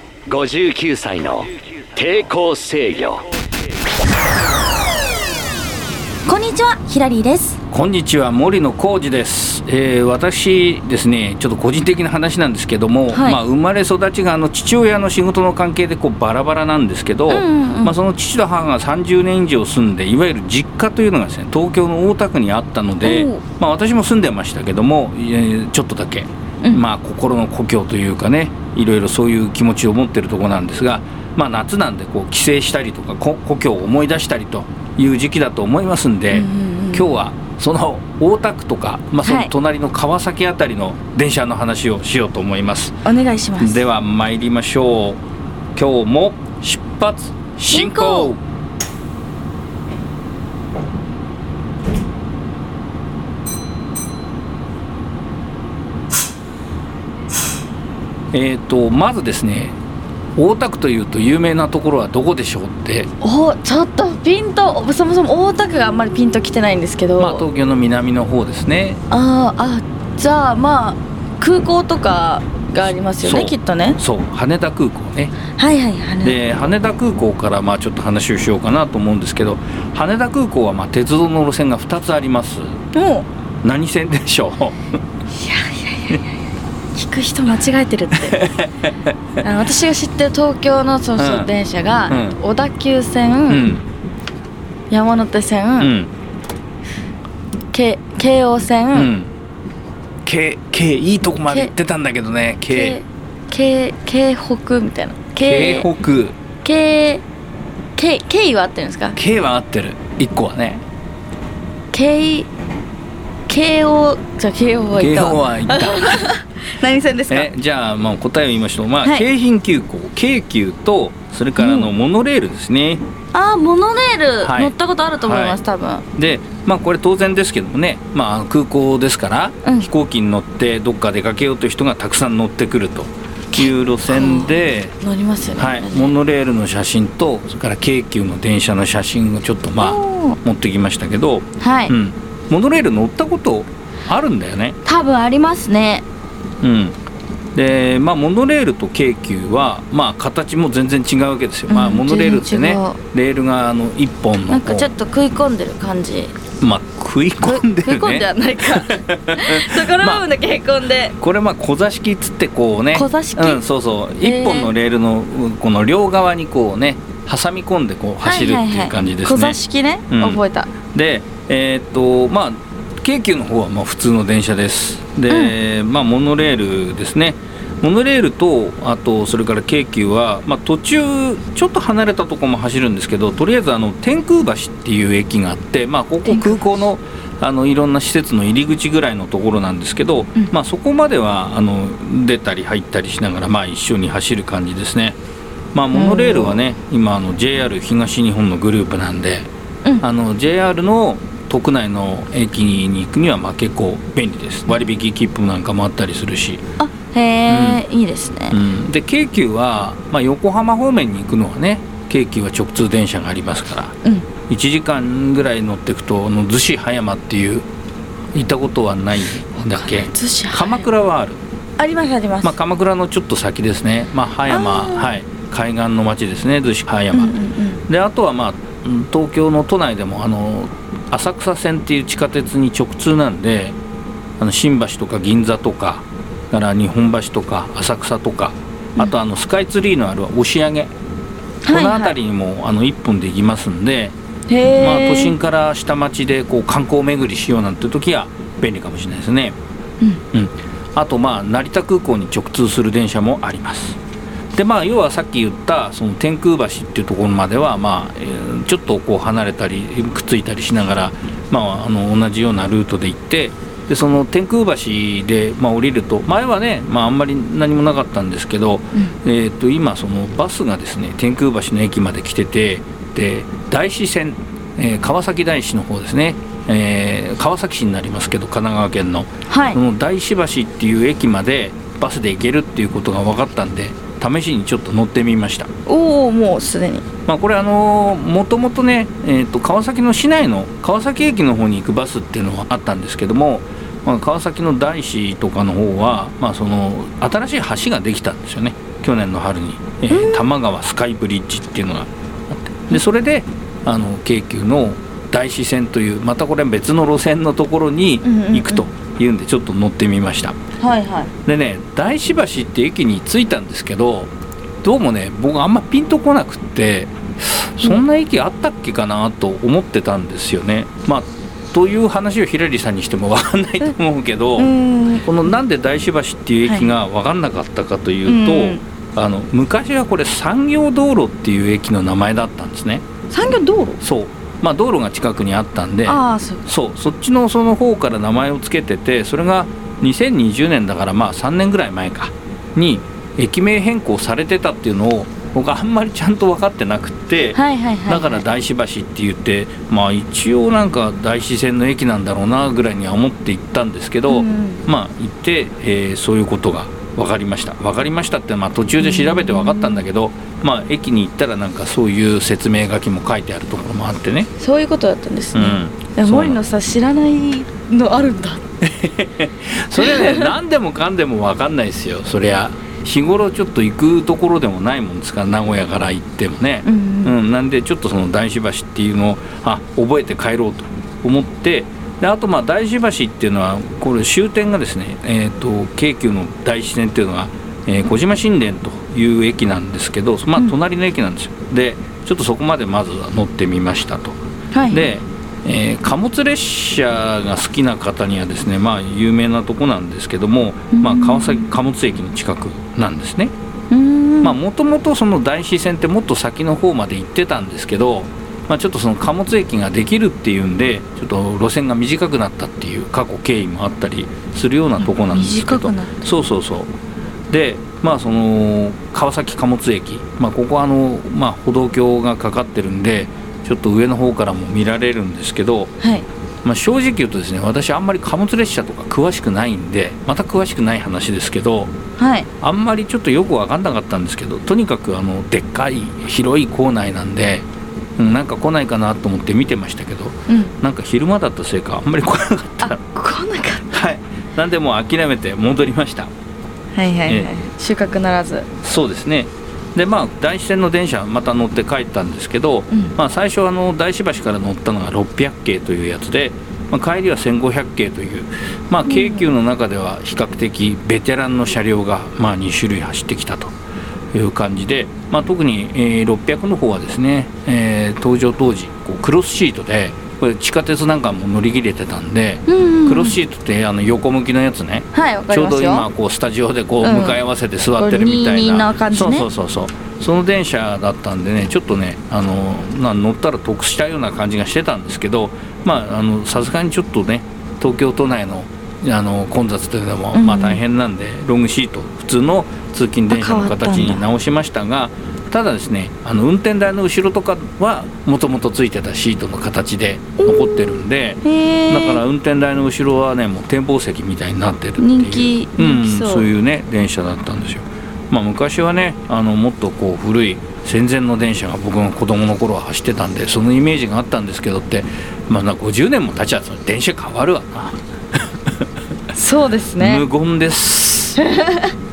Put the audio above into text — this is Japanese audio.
59歳の抵抗制御。こんにちはヒラリーです。こんにちは森野浩二です、えー私ですねちょっと個人的な話なんですけども、はい。まあ、生まれ育ちがあの父親の仕事の関係でこうバラバラなんですけど、んうんうん。まあ、その父と母が30年以上住んでいわゆる実家というのがですね東京の大田区にあったのでまあ、私も住んでましたけども、えーちょっとだけ、うん。まあ、心の故郷というかねいろいろそういう気持ちを持ってるところなんですが、まあ、夏なんでこう帰省したりとかこ故郷を思い出したりという時期だと思いますんで、今日はその大田区とか、まあ、そはい。の隣の川崎あたりの電車の話をしようと思います、お願いします。では参りましょう。今日も出発進行。進えー、とまずですね大田区というと有名なところはどこでしょうって、おちょっとピンとそもそも大田区があんまりピンときてないんですけど、まあ、東京の南の方ですね。あーあじゃあまあ空港とかがありますよねきっとね。そう。羽田空港ね。はいはい羽で羽田空港からまあちょっと話をしようかなと思うんですけど羽田空港はまあ鉄道の路線が2つあります。もう何線でしょう？いやいや聞く人間違えてるって。あの私が知ってる東京のそうそう、うん電車が、うん。小田急線、うん。山手線、うん。京京王線、うん。京京いいとこまで行ってたんだけどね。京京京北みたいな。京北。京京京は合ってるんですか？京は合ってる。1個はね。京京王じゃあ京王は行っ京たは行った。何線ですか？えじゃあまあ答えを言いましょう。まあ、はい。京浜急行京急とそれからあのうモノレールですね、あーモノレール、はい。乗ったことあると思います、多分。でまあこれ当然ですけどもね、まあ、空港ですから、うん。飛行機に乗ってどっか出かけようという人がたくさん乗ってくると。いう路線で、乗りますよね、はい、モノレールの写真とそれから京急の電車の写真をちょっとまあ持ってきましたけど、はい、うん、モノレール乗ったことあるんだよね。多分ありますね。うん。でまあ、モノレールと京急は、まあ、形も全然違うわけですよ、まあ、うん。モノレールってねレールがあの1本のなんかちょっと食い込んでる感じ。まあ、食い込んでる食い込んではねないか。そこの部分だけへこんで、これまあ小座敷っつってこうね。小座敷。うん、そうそう。へー。1本のレールのうんこの両側にこうね挟み込んでこう走るっていう感じですね。小座敷ね、うん覚えたでえーっとまあ京急の方はまあ普通の電車です。で、まあモノレールですね。モノレールとあとそれから京急は、まあ、途中ちょっと離れたところも走るんですけどとりあえずあの天空橋っていう駅があって、まあ、ここ空港のあのいろんな施設の入り口ぐらいのところなんですけど、うん。まあ、そこまではあの出たり入ったりしながら、まあ、一緒に走る感じですね。まあ、モノレールはね今あの JR 東日本のグループなんで、うん。あの JR の国内の駅に行くにはまあ結構便利です。割引切符なんかもあったりするし、あへえ、いいですね、うん、で京急は、まあ、横浜方面に行くのはね京急は直通電車がありますから。うん。1時間ぐらい乗っていくとあの逗子葉山っていう行ったことはないんだっけ。鎌倉はある、ありますあります、まあ、鎌倉のちょっと先ですね、まあ、葉山。はい。海岸の町ですね逗子葉山、うんうんうんであとはまあうん東京の都内でもあの浅草線っていう地下鉄に直通なんであの新橋とか銀座とかだから日本橋とか浅草とかあとあのスカイツリーのある押上。この辺りにもあの1本で行きますんで、まあ、都心から下町でこう観光巡りしようなんて時は便利かもしれないですね。うん。うん、あとまあ成田空港に直通する電車もありますでまあ要はさっき言ったその天空橋っていうところまではまあ、えーちょっとこう離れたりくっついたりしながら、まあ、あの同じようなルートで行ってでその天空橋で、まあ、降りると前はね、まあ、あんまり何もなかったんですけど、えー、と今そのバスがですね天空橋の駅まで来ててで大師線、えー川崎大師の方ですね、えー川崎市になりますけど神奈川県の。はい。その大師橋っていう駅までバスで行けるっていうことが分かったんで試しにちょっと乗ってみました、おおもうすでに。まあ、これあのもともとね、えー、と川崎の市内の川崎駅の方に行くバスっていうのはあったんですけどもまあ、川崎の大師とかの方は、まあ、その新しい橋ができたんですよね。去年の春に、えー、多摩川スカイブリッジっていうのがあって。でそれであの京急の大師線というまたこれ別の路線のところに行くというんでちょっと乗ってみました、はいはい。でね大師橋って駅に着いたんですけどどうもね僕あんまピンとこなくってそんな駅あったっけかなと思ってたんですよね。まあという話をひらりさんにしても分かんないと思うけど、うん。このなんで大師橋っていう駅が分かんなかったかというと、あの昔はこれ産業道路っていう駅の名前だったんですね。産業道路？そうまあ道路が近くにあったんでそう。そっちのその方から名前を付けててそれが2020年だからまあ3年ぐらい前かに駅名変更されてたっていうのを僕あんまりちゃんと分かってなくって、だから大師橋って言ってまあ一応なんか大師線の駅なんだろうなぐらいには思って行ったんですけど、うん。まあ行って、えーそういうことが分かりました。分かりましたってまあ途中で調べて分かったんだけど、まあ駅に行ったらなんかそういう説明書きも書いてあるところもあってね、そういうことだったんですうね、う森野さん知らないのあるんだ。それね 何でもかんでも分かんないですよ。そりゃ日頃ちょっと行くところでもないもんですから名古屋から行ってもね、うんうんうん、なんでちょっとその大師橋っていうのをあ覚えて帰ろうと思ってであとまあ大師橋っていうのはこれ終点がですね、えー、と京急の大師線っていうのが、えー小島新田という駅なんですけど、まあ、隣の駅なんですよ、でちょっとそこまでまずは乗ってみましたと。はい。で、えー貨物列車が好きな方にはですねまあ有名なとこなんですけども、まあ、川崎貨物駅の近くなんですね。もともとその大師線ってもっと先の方まで行ってたんですけど、まあ、ちょっとその貨物駅ができるっていうんでちょっと路線が短くなったっていう過去経緯もあったりするようなとこなんですけど。そうそうそう。でまあその川崎貨物駅、まあ、ここはあの、まあ、歩道橋がかかってるんでちょっと上の方からも見られるんですけど、はい。まあ、正直言うとですね私あんまり貨物列車とか詳しくないんでまた詳しくない話ですけどはい。あんまりちょっとよく分かんなかったんですけどとにかくあのでっかい広い構内なんで、うん、なんか来ないかなと思って見てましたけどうん。なんか昼間だったせいかあんまり来なかった。あ来なかっはい。なんでもう諦めて戻りましたたはいはいはい、え収穫ならず。そうですね。でまあ大師線の電車また乗って帰ったんですけど、うん。まあ、最初あの大師橋から乗ったのが600系というやつで、まあ、帰りは1500系という、まあ、京急の中では比較的ベテランの車両がまあ2種類走ってきたという感じで、まあ、特に、えー600の方はですね、えー登場当時こうクロスシートでこれ地下鉄なんかも乗り切れてたんで、うんクロスシートってあの横向きのやつね、はいちょうど今こうスタジオでこううん向かい合わせて座ってるみたいこう22な、そうそうそうそう。その電車だったんでねちょっとねあのな乗ったら得したような感じがしてたんですけどまああのさすがにちょっとね東京都内のあの混雑というのも、うん。まあ大変なんでロングシート普通の通勤電車の形に直しましたがただですねあの運転台の後ろとかはもともとついてたシートの形で残ってるんで。だから運転台の後ろはねもう展望席みたいになってるっていう人気うん、そう。そういうね電車だったんですよ。まあ昔はねあのもっとこう古い戦前の電車が僕の子供の頃は走ってたんでそのイメージがあったんですけどってまあな50年も経っちゃうと電車変わるわな、そうですね。無言です。